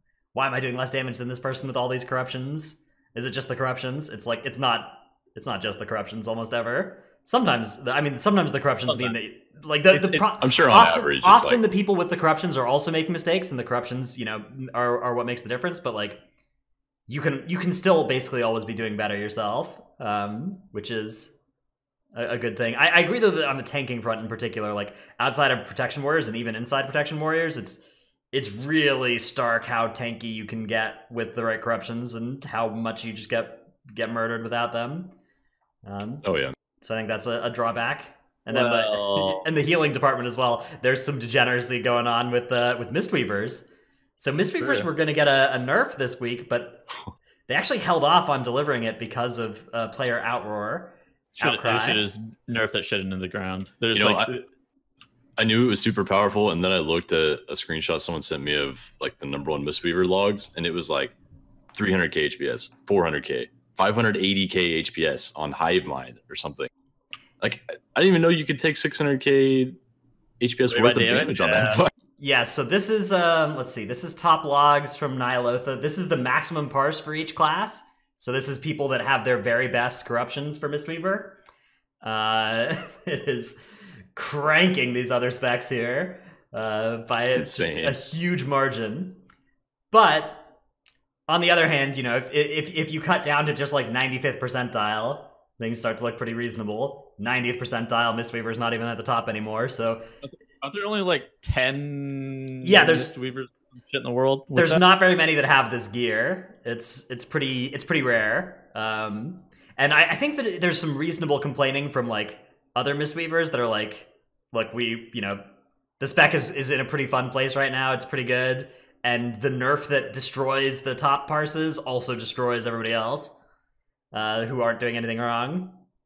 why am I doing less damage than this person with all these corruptions? Is it just the corruptions? It's like it's not it's not just the corruptions almost ever. sometimes I mean sometimes the corruptions mean that like the, the pro- I'm sure on often, average, often like- the people with the corruptions are also making mistakes, and the corruptions, you know, are, are what makes the difference. But like, you can you can still basically always be doing better yourself, um, which is a, a good thing. I, I agree though that on the tanking front in particular, like outside of protection warriors and even inside protection warriors, it's it's really stark how tanky you can get with the right corruptions and how much you just get get murdered without them. Um, Oh yeah. so I think that's a, a drawback. And then Well- the and the healing department as well. There's some degeneracy going on with uh, with Mistweavers. So Mistweavers Sure. were going to get a, a nerf this week, but they actually held off on delivering it because of uh, player outroar. Should Outcry. should just nerf that shit into the ground. There's You know, like I- I knew it was super powerful, and then I looked at a screenshot someone sent me of like the number one Mistweaver logs, and it was like 300k HPS, 400k, 580k HPS on Hivemind or something. Like I didn't even know you could take 600k HPS Wait, worth of damage? damage on Yeah. that. fight. Yeah, so this is um let's see, this is top logs from Ny'alotha. This is the maximum parse for each class. So this is people that have their very best corruptions for Mistweaver. Uh it is cranking these other specs here uh by a, It's just a huge margin. But on the other hand, you know, if if if you cut down to just like 95th percentile, things start to look pretty reasonable. 90th percentile, Mistweaver's not even at the top anymore, so Aren't there only like ten? Yeah, there's- Weavers shit in the world. there's that? not very many that have this gear. It's it's pretty it's pretty rare. Um, and I, I think that there's some reasonable complaining from like other Mistweavers that are like, look, we you know, the spec is is in a pretty fun place right now. It's pretty good, and the nerf that destroys the top parses also destroys everybody else, uh, who aren't doing anything wrong,